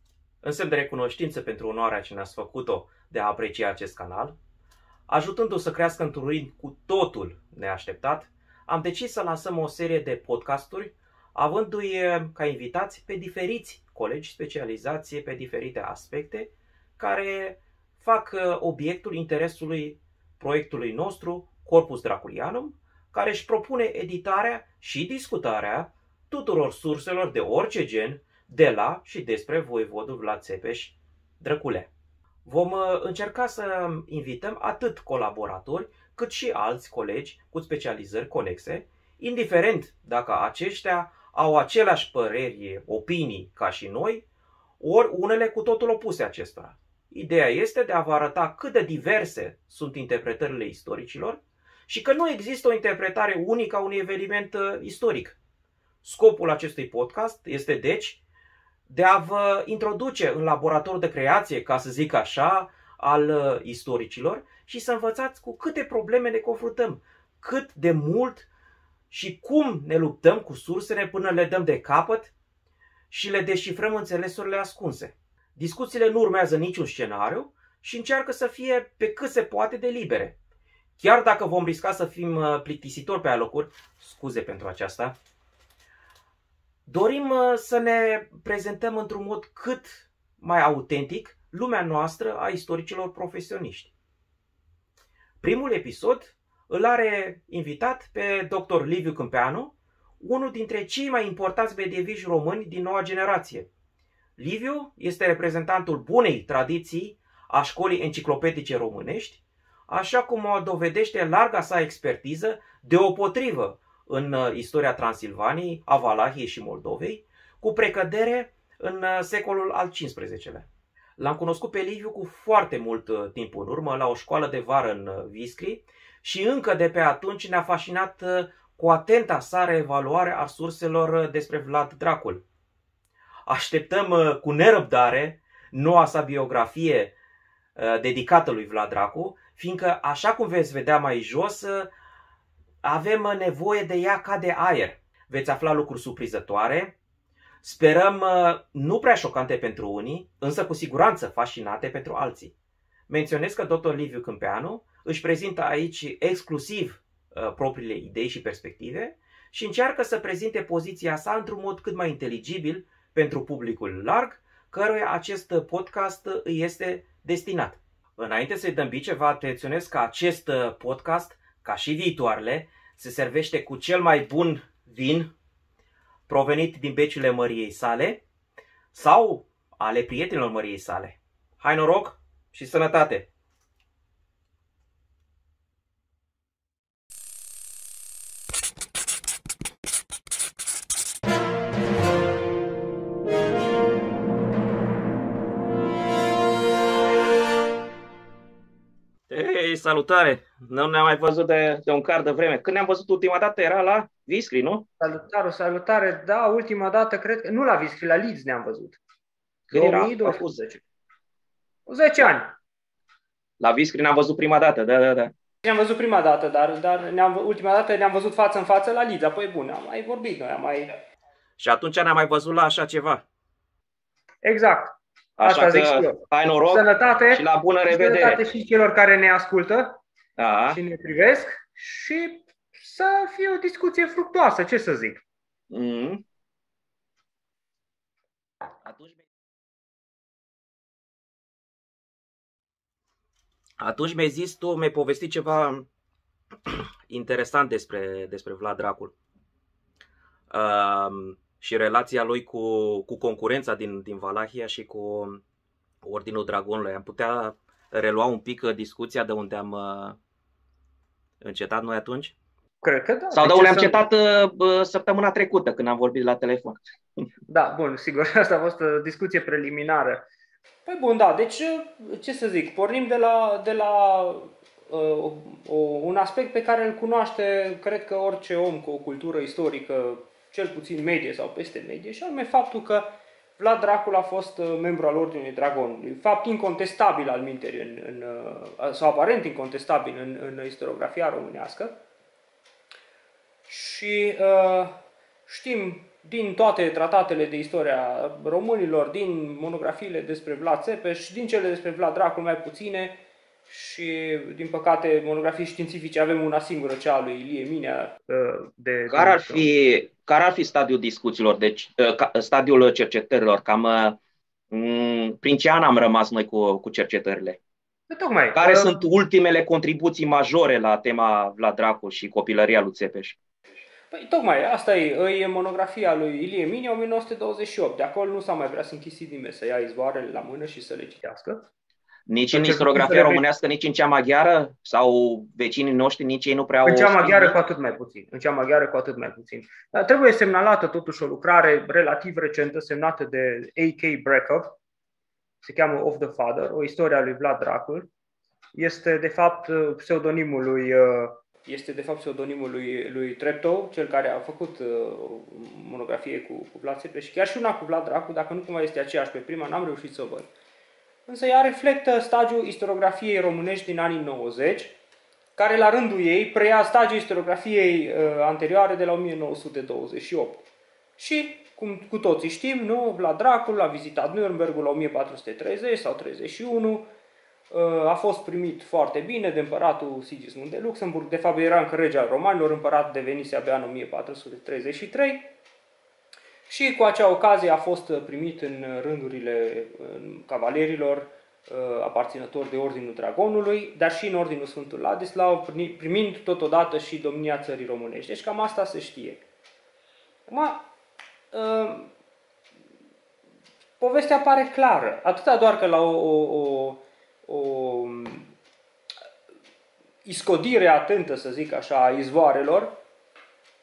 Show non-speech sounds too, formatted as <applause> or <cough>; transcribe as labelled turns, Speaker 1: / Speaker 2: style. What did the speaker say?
Speaker 1: În semn de recunoștință pentru onoarea ce ne-ați făcut-o de a aprecia acest canal, ajutându-o să crească într-un ritm cu totul neașteptat, am decis să lansăm o serie de podcasturi, avându-i eh, ca invitați pe diferiți colegi specializație pe diferite aspecte, care fac eh, obiectul interesului proiectului nostru, Corpus Draculianum, care își propune editarea și discutarea tuturor surselor de orice gen de la și despre voievodul Vlad Țepeș Drăculea. Vom uh, încerca să invităm atât colaboratori cât și alți colegi cu specializări conexe, indiferent dacă aceștia au aceleași păreri, opinii ca și noi, ori unele cu totul opuse acestora. Ideea este de a vă arăta cât de diverse sunt interpretările istoricilor și că nu există o interpretare unică a unui eveniment uh, istoric. Scopul acestui podcast este, deci, de a vă introduce în laborator de creație, ca să zic așa, al uh, istoricilor și să învățați cu câte probleme ne confruntăm, cât de mult și cum ne luptăm cu sursele până le dăm de capăt și le deșifrăm înțelesurile ascunse. Discuțiile nu urmează niciun scenariu și încearcă să fie pe cât se poate de libere. Chiar dacă vom risca să fim uh, plictisitori pe alocuri, scuze pentru aceasta, dorim uh, să ne prezentăm într-un mod cât mai autentic lumea noastră a istoricilor profesioniști. Primul episod îl are invitat pe dr. Liviu Câmpeanu, unul dintre cei mai importanți medieviști români din noua generație. Liviu este reprezentantul bunei tradiții a școlii enciclopedice românești, așa cum o dovedește larga sa expertiză deopotrivă în uh, istoria Transilvaniei, a Valahiei și Moldovei, cu precădere în uh, secolul al XV-lea. L-am cunoscut pe Liviu cu foarte mult uh, timp în urmă, la o școală de vară în Viscri și încă de pe atunci ne-a fascinat cu atenta sa reevaluare a surselor despre Vlad Dracul. Așteptăm cu nerăbdare noua sa biografie dedicată lui Vlad Dracu, fiindcă, așa cum veți vedea mai jos, avem nevoie de ea ca de aer. Veți afla lucruri surprizătoare, sperăm nu prea șocante pentru unii, însă cu siguranță fascinate pentru alții. Menționez că dr. Liviu Câmpeanu își prezintă aici exclusiv propriile idei și perspective și încearcă să prezinte poziția sa într-un mod cât mai inteligibil pentru publicul larg, căruia acest podcast îi este destinat. Înainte să-i dăm bice, vă atenționez că acest uh, podcast, ca și viitoarele, se servește cu cel mai bun vin provenit din beciile măriei sale sau ale prietenilor măriei sale. Hai noroc și sănătate! Salutare! Nu ne-am mai văzut de, de un car de vreme. Când ne-am văzut ultima dată era la Viscri, nu?
Speaker 2: Salutare, salutare. Da, ultima dată cred că... Nu la Viscri, la Leeds ne-am văzut.
Speaker 1: Când era? A fost 10.
Speaker 2: 10 ani.
Speaker 1: La Viscri ne-am văzut prima dată, da, da, da.
Speaker 2: Ne-am văzut prima dată, dar, dar ne-am, ultima dată ne-am văzut față în față la Leeds. Apoi, bun, am mai vorbit noi, am mai...
Speaker 1: Și atunci ne-am mai văzut la așa ceva.
Speaker 2: Exact.
Speaker 1: Așa Asta zic și eu. Hai noroc
Speaker 2: sănătate,
Speaker 1: și la bună revedere.
Speaker 2: Sănătate și celor care ne ascultă
Speaker 1: da.
Speaker 2: și ne privesc și să fie o discuție fructoasă, ce să zic. Mm.
Speaker 1: Atunci... Atunci mi-ai zis tu, mi-ai povestit ceva <clears throat> interesant despre, despre Vlad Dracul. Uh, și relația lui cu, cu concurența din, din Valahia și cu Ordinul Dragonului. Am putea relua un pic uh, discuția de unde am uh, încetat noi atunci?
Speaker 2: Cred că da.
Speaker 1: Sau de unde am încetat uh, săptămâna trecută când am vorbit la telefon. <laughs>
Speaker 2: Da, bun, sigur, <laughs> asta a fost o discuție preliminară. Păi bun, da, deci ce să zic, pornim de la, de la uh, o, un aspect pe care îl cunoaște, cred că orice om cu o cultură istorică cel puțin medie sau peste medie, și anume faptul că Vlad Dracul a fost uh, membru al Ordinului Dragonului. Fapt incontestabil al minterii, în, în, uh, sau aparent incontestabil în, în istoriografia românească. Și uh, știm din toate tratatele de istoria românilor, din monografiile despre Vlad Țepeș, din cele despre Vlad Dracul mai puține și, din păcate, monografii științifice avem una singură, cea a lui Ilie Minea.
Speaker 1: Uh, de, care, ar fi, care ar fi stadiul discuțiilor, deci uh, stadiul cercetărilor? Cam mm, prin ce an am rămas noi cu, cu cercetările?
Speaker 2: De tocmai.
Speaker 1: Care uh, sunt ultimele contribuții majore la tema Vlad Dracul și copilăria lui Țepeș?
Speaker 2: Păi tocmai, asta e, e monografia lui Ilie Mini, 1928. De acolo nu s-a mai vrea să închisi nimeni să ia izvoarele la mână și să le citească.
Speaker 1: Nici în istoriografia românească, nici în cea maghiară? Sau vecinii noștri, nici ei nu prea
Speaker 2: au... În cea maghiară cu atât mai puțin. În cea maghiară cu atât mai puțin. Dar trebuie semnalată totuși o lucrare relativ recentă semnată de A.K. Brekov, se cheamă Of the Father, o istorie a lui Vlad Dracul. Este de fapt pseudonimul lui uh, este de fapt pseudonimul lui, lui Treptow, cel care a făcut uh, monografie cu, cu Vlad Țepeș și chiar și una cu Vlad Dracu, dacă nu cumva este aceeași pe prima, n-am reușit să o văd. Însă ea reflectă stagiul istoriografiei românești din anii 90, care la rândul ei preia stagiul istoriografiei uh, anterioare de la 1928. Și, cum cu toții știm, nu, Vlad Dracul a vizitat Nürnbergul la 1430 sau 31, a fost primit foarte bine de împăratul Sigismund de Luxemburg. De fapt, era încă rege al romanilor, împărat devenise abia în 1433. Și cu acea ocazie a fost primit în rândurile cavalerilor aparținători de Ordinul Dragonului, dar și în Ordinul Sfântul Ladislau, primind totodată și domnia țării românești. Deci cam asta se știe. Acum, povestea pare clară. Atâta doar că la o, o, o o iscodire atentă, să zic așa, a izvoarelor,